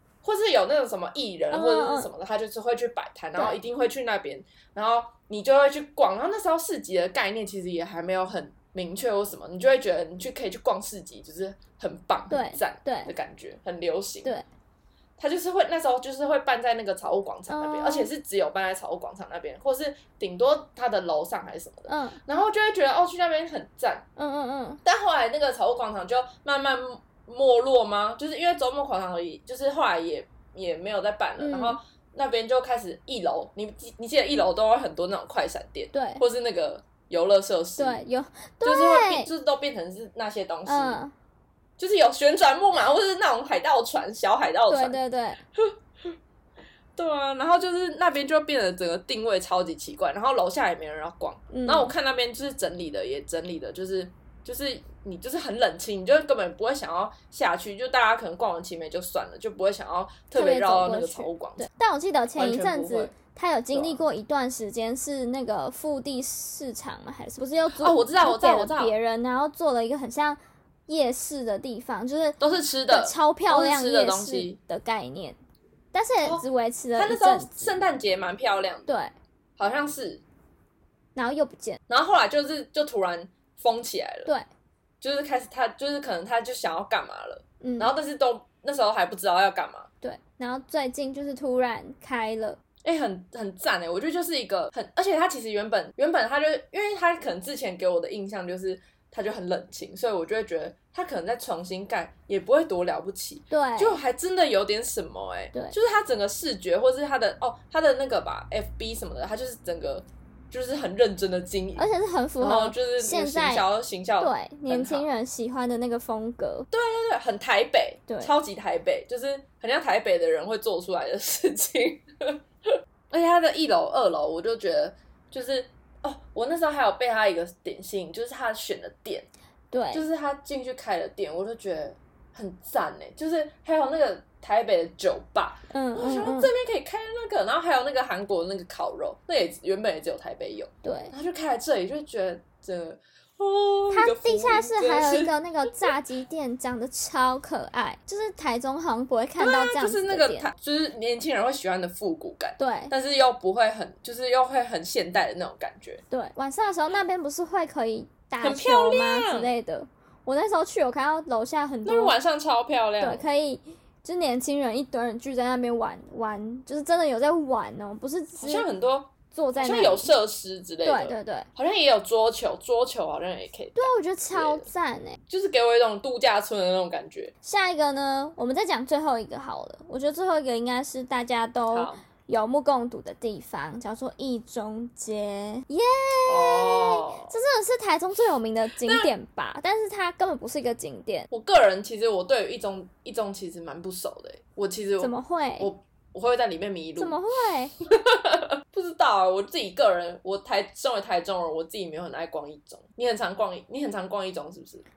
或是有那种什么艺人嗯或者是什么的，他就是会去摆摊，然后对一定会去那边，然后你就会去逛。然后那时候市集的概念其实也还没有很明确或什么，你就会觉得你去可以去逛市集，就是很棒、对很赞对的感觉，很流行。对。他就是会那时候就是会办在那个草屋广场那边，嗯而且是只有办在草屋广场那边，或是顶多他的楼上还是什么的。嗯然后就会觉得哦，去那边很赞。嗯嗯嗯，但后来那个草屋广场就慢慢没落吗？就是因为周末广场也就是后来也也没有在办了，嗯然后那边就开始一楼，你记你记得一楼都会很多那种快闪店，对或是那个游乐设施，对，有就是会变对，就是都变成是那些东西，嗯，就是有旋转木马或是那种海盗船、小海盗对船，对对，对啊，然后就是那边就变得整个定位超级奇怪，然后楼下也没人要逛。嗯，然后我看那边就是整理的也整理的，就是就是你就是很冷清，你就根本不会想要下去，就大家可能逛完奇美就算了，就不会想要特别绕到那个草屋广对场。，但我记得前一完全阵不会子他有经对历啊过一段时间是那个腹地市场吗？还是不是又租？哦我知道又我知道给了我知道别人然后做了一个很像夜市的地方，就是都是吃的超漂亮都是吃的夜东市西的概念，但是也哦只维持他了那一时候阵子，圣诞节蛮漂亮的，对，好像是，然后又不见，然后后来就是就突然封起来了，对，就是开始他就是可能他就想要干嘛了，嗯，然后但是都那时候还不知道要干嘛。对，然后最近就是突然开了，哎、很很赞哎！我觉得就是一个很，而且他其实原本原本他就，因为他可能之前给我的印象就是他就很冷清，所以我就会觉得他可能再重新盖也不会多了不起，对，就还真的有点什么哎、对就是他整个视觉或是他的哦他的那个吧，FB 什么的，他就是整个就是很认真的经营而，且是很符然后合哦就是那现个行在销行销对年好轻人喜欢的那个风格，对，对对，很台北，对超级台北，就是很像台北的人会做出来的事情。 而且它的一楼、二楼，我就觉得就是哦，我那时候还有被他一个点吸引，就是他选的店，哎就是他进去开的店，我就觉得很赞呢。就是还有那个台北的酒吧，嗯我想嗯说嗯这，边可以开那个，然后还有那个韩国的那个烤肉，那也原本也只有台北有，对。然后就开在这里，就觉得真的哦，它一个福地下音室真的还有是一个那个炸鸡店，长得超可 爱，就是台中好像不会看到这样啊就子是那的个店。他，就是年轻人会喜欢的复古感，对但是又不会很，就是又会很现代的那种感觉。对，晚上的时候那边不是会可以打很漂球吗亮之类的？我那时候去，我看到楼下很那个多晚上超漂亮对，，可以就是年轻人一堆人聚在那边玩玩，就是真的有在玩哦，不是好只像很多坐在那像里，有设施之类的，对对对，好像也有桌球，桌球好像也可以，对啊，我觉得超赞哎、就是给我一种度假村的那种感觉。下一个呢，我们再讲最后一个好了。我觉得最后一个应该是大家都好，有目共睹的地方，叫做一中街，耶、哦，这真的是台中最有名的景点吧？但是它根本不是一个景点，我个人其实我对于一中一中其实蛮不熟的，欸我其实怎么会？我我会在里面迷路，怎么会？不知道啊，我自己个人，我台身为台中人，我自己没有很爱逛一中。你很常逛一，你很常逛一中是不是？